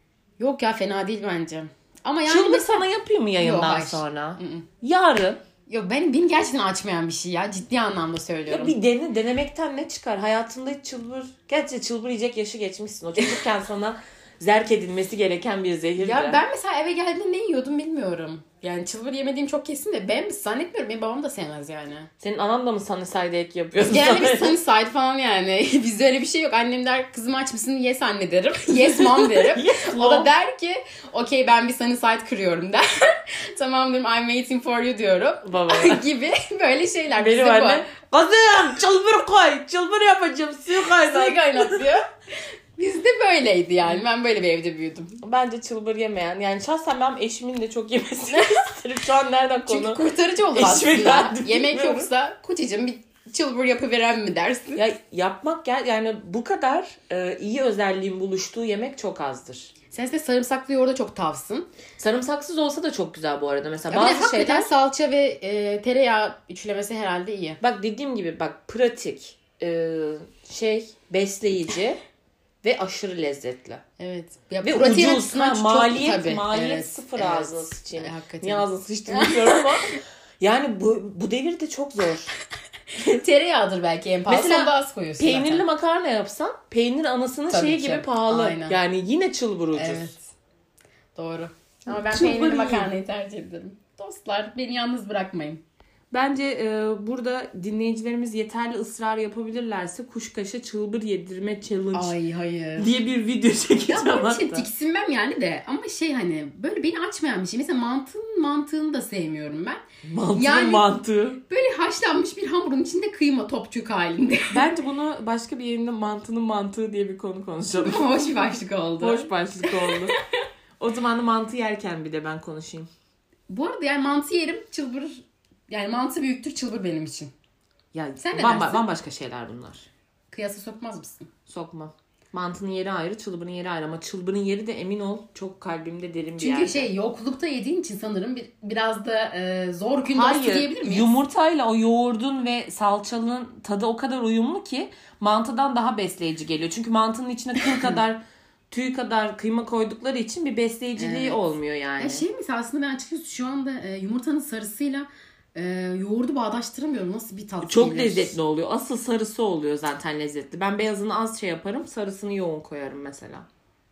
Yok ya fena değil bence. Ama yani Çılgın mesela... sana yapayım mı Yok, yayından hayır. sonra? Mm-mm. Yarın. Yok ben beni gerçekten açmayan bir şey ya. Ciddi anlamda söylüyorum. Ya bir dene, denemekten ne çıkar? Hayatında hiç çılbır. Gerçi çılbır yiyecek yaşı geçmişsin. O çocukken sana zerk edilmesi gereken bir zehirdi. Ya ben mesela eve geldiğimde ne yiyordum bilmiyorum. Yani çılbır yemediğim çok kesin de ben zannetmiyorum. Benim babam da sevmez yani. Senin anan da mı sana side ek yapıyorsun? Genelde biz Sunnyside falan yani. Bizde öyle bir şey yok. Annem der kızım aç mısın? Yes anne derim. Yes mom derim. o da der ki okey ben bir Sunnyside kırıyorum der. tamam derim I'm waiting for you diyorum. Baba. gibi böyle şeyler. Benim Bizde bu. annem. Kızım çılbır koy. Çılbır yapacağım. Suyu kaynat. Suyu kaynat diyor. Bizde böyleydi yani. Ben böyle bir evde büyüdüm. Bence çılbır yemeyen. Yani şahsen ben eşimin de çok yemesini isterim. Şu an nereden konu? Çünkü kurtarıcı olur Eşime aslında. geldi, Yemek bilmiyorum. yoksa kocacığım bir çılbır yapıveren mi dersin? Ya yapmak gel yani bu kadar e, iyi özelliğin buluştuğu yemek çok azdır. Sen de sarımsaklı yoğurda çok tavsın. Sarımsaksız olsa da çok güzel bu arada. Mesela Ya bir de bazı hakikaten şeyler salça ve e, tereyağı üçlemesi herhalde iyi. bak dediğim gibi bak pratik, e, şey besleyici ve aşırı lezzetli. Evet. Ya, Ve protein ucuz. açısından Ha, çok maliyet, tabii. maliyet Evet, sıfır evet. ağzına sıçayım. E, hakikaten. Niye ağzına sıçtım bilmiyorum ama yani bu, bu devirde çok zor. Tereyağıdır belki en pahalı. Mesela Mesela da az koyuyorsun Peynirli zaten. makarna yapsan peynir anasının Tabii şeyi ki. gibi pahalı. Aynen. Yani yine çılbır ucuz. Evet. Doğru. Ama ben Çılbır iyi. peynirli makarnayı tercih ederim. Dostlar beni yalnız bırakmayın. Bence e, burada dinleyicilerimiz yeterli ısrar yapabilirlerse kuşkaşa çılbır yedirme challenge Ay hayır. diye bir video Ya çekeceğim benim için hatta. tiksinmem yani de ama şey hani böyle beni açmayan bir şey. Mesela mantığın mantığını da sevmiyorum ben. Mantığın Yani- mantığı. Böyle haşlanmış bir hamurun içinde kıyma topçuk halinde. Bence bunu başka bir yerinde mantının mantığı diye bir konu konuşalım. Hoş bir başlık oldu. Boş başlık oldu. O zaman da mantı yerken bir de ben konuşayım. Bu arada yani mantı yerim çılbır yani mantı büyüktür çılbır benim için. Ya Sen ne bamba- dersin? bambaşka şeyler bunlar. Kıyasa sokmaz mısın? Sokmam. Mantının yeri ayrı, çılbırın yeri ayrı ama çılbırın yeri de emin ol çok kalbimde derin bir Çünkü yerde. şey yoklukta yediğin için sanırım bir, biraz da e, zor gün dostu diyebilir Hayır. miyiz? Yumurtayla o yoğurdun ve salçalının tadı o kadar uyumlu ki mantıdan daha besleyici geliyor. Çünkü mantının içine kıl kadar tüy kadar kıyma koydukları için bir besleyiciliği Evet. olmuyor yani. Ya şey mesela aslında ben açıkçası şu anda e, yumurtanın sarısıyla e, yoğurdu bağdaştıramıyorum. Nasıl bir tat Çok gelir? lezzetli oluyor. Asıl sarısı oluyor zaten lezzetli. Ben beyazını az şey yaparım, sarısını yoğun koyarım mesela.